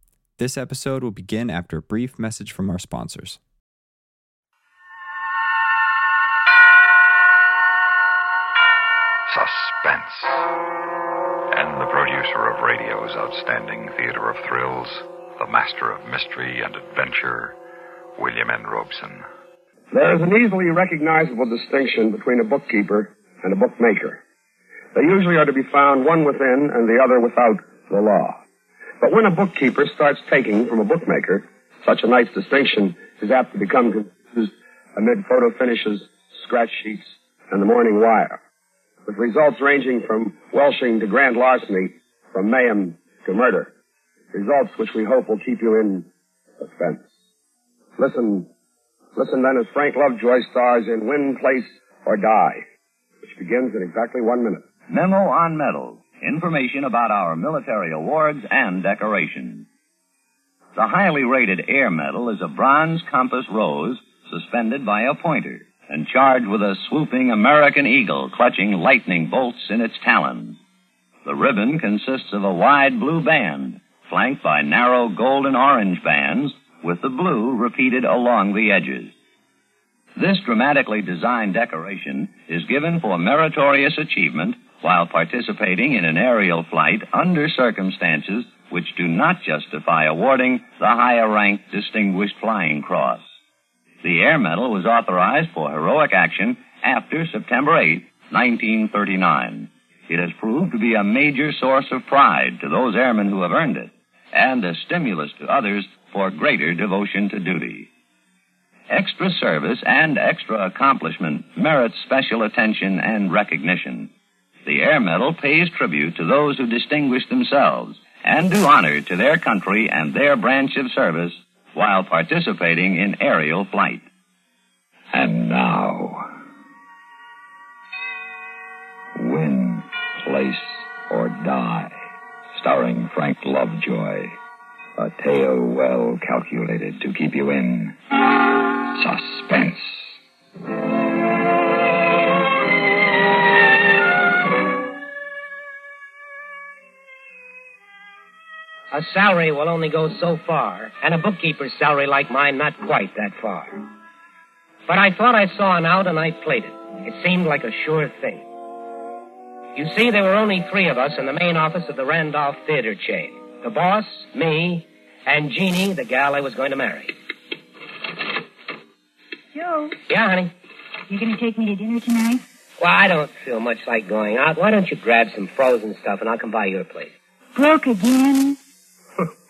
This episode will begin after a brief message from our sponsors. Suspense. And the producer of radio's outstanding theater of thrills, the master of mystery and adventure, William N. Robeson. There is an easily recognizable distinction between a bookkeeper and a bookmaker. They usually are to be found one within and the other without the law. But when a bookkeeper starts taking from a bookmaker, such a nice distinction is apt to become confused amid photo finishes, scratch sheets, and the morning wire, with results ranging from welshing to grand larceny, from mayhem to murder. Results which we hope will keep you in suspense. Listen Listen then as Frank Lovejoy stars in Win, Place, or Die, which begins in exactly one minute. Memo on Medals. Information about our military awards and decorations. The highly rated Air Medal is a bronze compass rose suspended by a pointer and charged with a swooping American eagle clutching lightning bolts in its talons. The ribbon consists of a wide blue band flanked by narrow gold and orange bands with the blue repeated along the edges. This dramatically designed decoration is given for meritorious achievement while participating in an aerial flight under circumstances which do not justify awarding the higher ranked Distinguished Flying Cross. The Air Medal was authorized for heroic action after September 8, 1939. It has proved to be a major source of pride to those airmen who have earned it and a stimulus to others for greater devotion to duty. Extra service and extra accomplishment merits special attention and recognition. The Air Medal pays tribute to those who distinguish themselves and do honor to their country and their branch of service while participating in aerial flight. And now, Win, Place, or Die, starring Frank Lovejoy. A tale well calculated to keep you in suspense. A salary will only go so far, and a bookkeeper's salary like mine not quite that far. But I thought I saw an out and I played it. It seemed like a sure thing. You see, there were only three of us in the main office of the Randolph Theater chain. The boss, me, and Jeannie, the gal I was going to marry. Joe, Yeah, honey? you gonna take me to dinner tonight? Well, I don't feel much like going out. Why don't you grab some frozen stuff and I'll come by your place? Broke again?